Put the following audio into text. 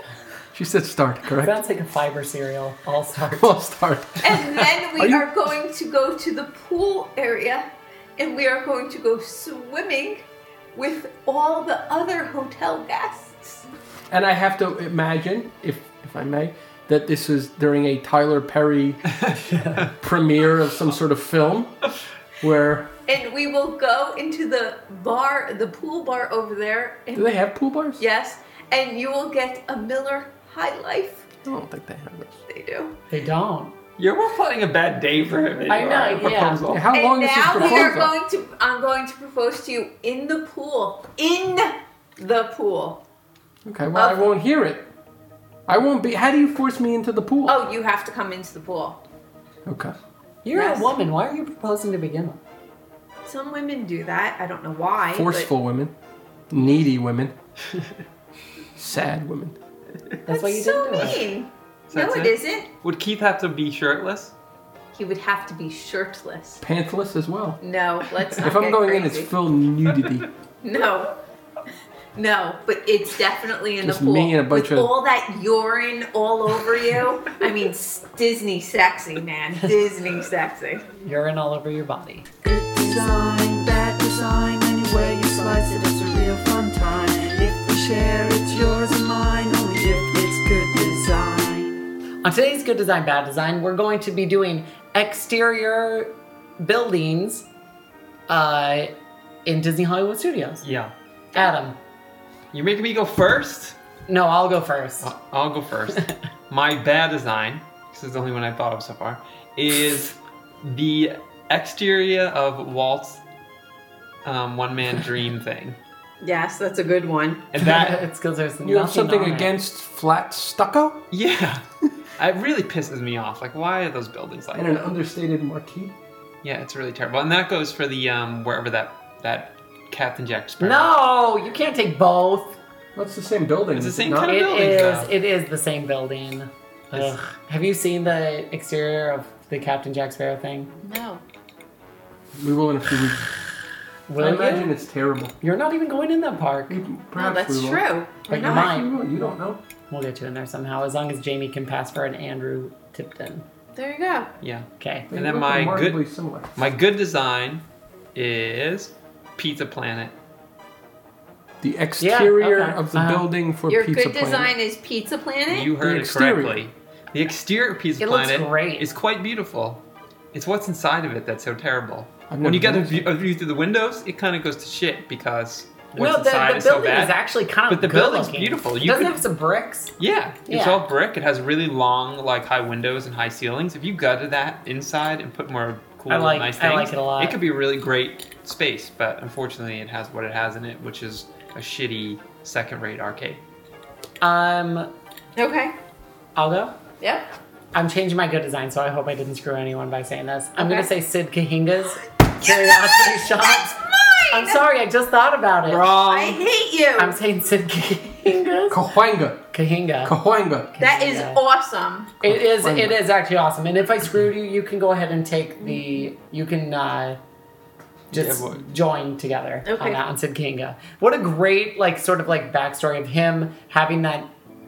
She said start, correct? Sounds like a fiber cereal. All star. We'll start. and then we Are are, you- going to go to the pool area and we are going to go swimming with all the other hotel guests. And I have to imagine, if if I may, that this is during a Tyler Perry premiere of some sort of film where. And we will go into the bar, the pool bar over there. And, Do they have pool bars? Yes, and you will get a Miller High Life. I don't think they have those. They do. They don't. You're we're planning a bad day for him. I know, Your yeah. Proposal. How long and is this now we are proposal? going to. I'm going to propose to you in the pool. In the pool. Okay, well, I Of- won't hear it. I won't be. How do you force me into the pool? Oh, you have to come into the pool. Okay. You're Yes. a woman. Why are you proposing to begin with? Some women do that. I don't know why. but- Forceful women, needy women, sad women. That's, why you so didn't do it. mean. So No, that's it it? isn't. Would Keith have to be shirtless? He would have to be shirtless. Pantless as well. No, let's not If I'm get going in, crazy. it's full nudity. No. No, but it's definitely in Just the pool. me and a bunch With of- all that urine all over you. I mean, s- Disney sexy, man. Disney sexy. Urine all over your body. Good design, bad design, any way you slice it, it's a real fun time. If we share, it's yours and mine, only if it's good design. On today's Good Design, Bad Design, we're going to be doing exterior buildings uh, in Disney Hollywood Studios. Yeah. Adam, You're making me go first? no, I'll go first. I'll I'll go first. My bad design, this is the only one I thought of so far, is the exterior of Walt's um, one man dream thing. Yes, that's a good one. And that, it's because there's You have nothing something on it. against flat stucco yeah, it really pisses me off. Like, why are those buildings like and an understated marquee? that? Yeah, it's really terrible. And that goes for the, um, wherever that, that Captain Jack Sparrow. No, you can't take both. That's the same building. It's the is same it not? kind of It building, is. though. It is the same building. Ugh. Have you seen the exterior of the Captain Jack Sparrow thing? No. We will in a few weeks. Will I you? Oh, imagine it's terrible. You're not even going in that park. We- Well, Perhaps that's we will. true. But you We're might. not. You will, You don't know. We'll get you in there somehow, as long as Jamie can pass for an Andrew Tipton. There you go. Yeah. Okay. They And then look my good- remarkably similar. My good design is Pizza Planet. The exterior okay. of the Uh-huh. building for Your Pizza good Planet. design is Pizza Planet. You heard The it exterior. correctly. The exterior of Pizza It looks Planet great. is quite beautiful. It's what's inside of it that's so terrible. I've When never you get a noticed view, a view through the windows, it kind of goes to shit because what's no, the, inside the is so building bad. is actually kind of But the good building's looking. beautiful. You Doesn't could- it have some bricks. yeah, it's Yeah. all brick. It has really long, like high windows and high ceilings. If you gutted that inside and put more cool, I like- nice things, I like it a lot. It could be a really great space, but unfortunately, it has what it has in it, which is a shitty second-rate arcade. Um, Okay. I'll go. Yep. I'm changing my good design, so I hope I didn't screw anyone by saying this. I'm Okay. gonna say Sid Kahinga's Curiosity Shop. I'm sorry, I just thought about it. Wrong. I hate you. I'm saying Sid Kahinga's Cahuenga. Kahinga. Cahuenga. That is Yeah. awesome. It is. Wait a It minute. is actually awesome. And if I screwed you, you can go ahead and take the. You can uh, just Yeah, what- join together Okay. on that on Sid Kinga. What a great like sort of like backstory of him having that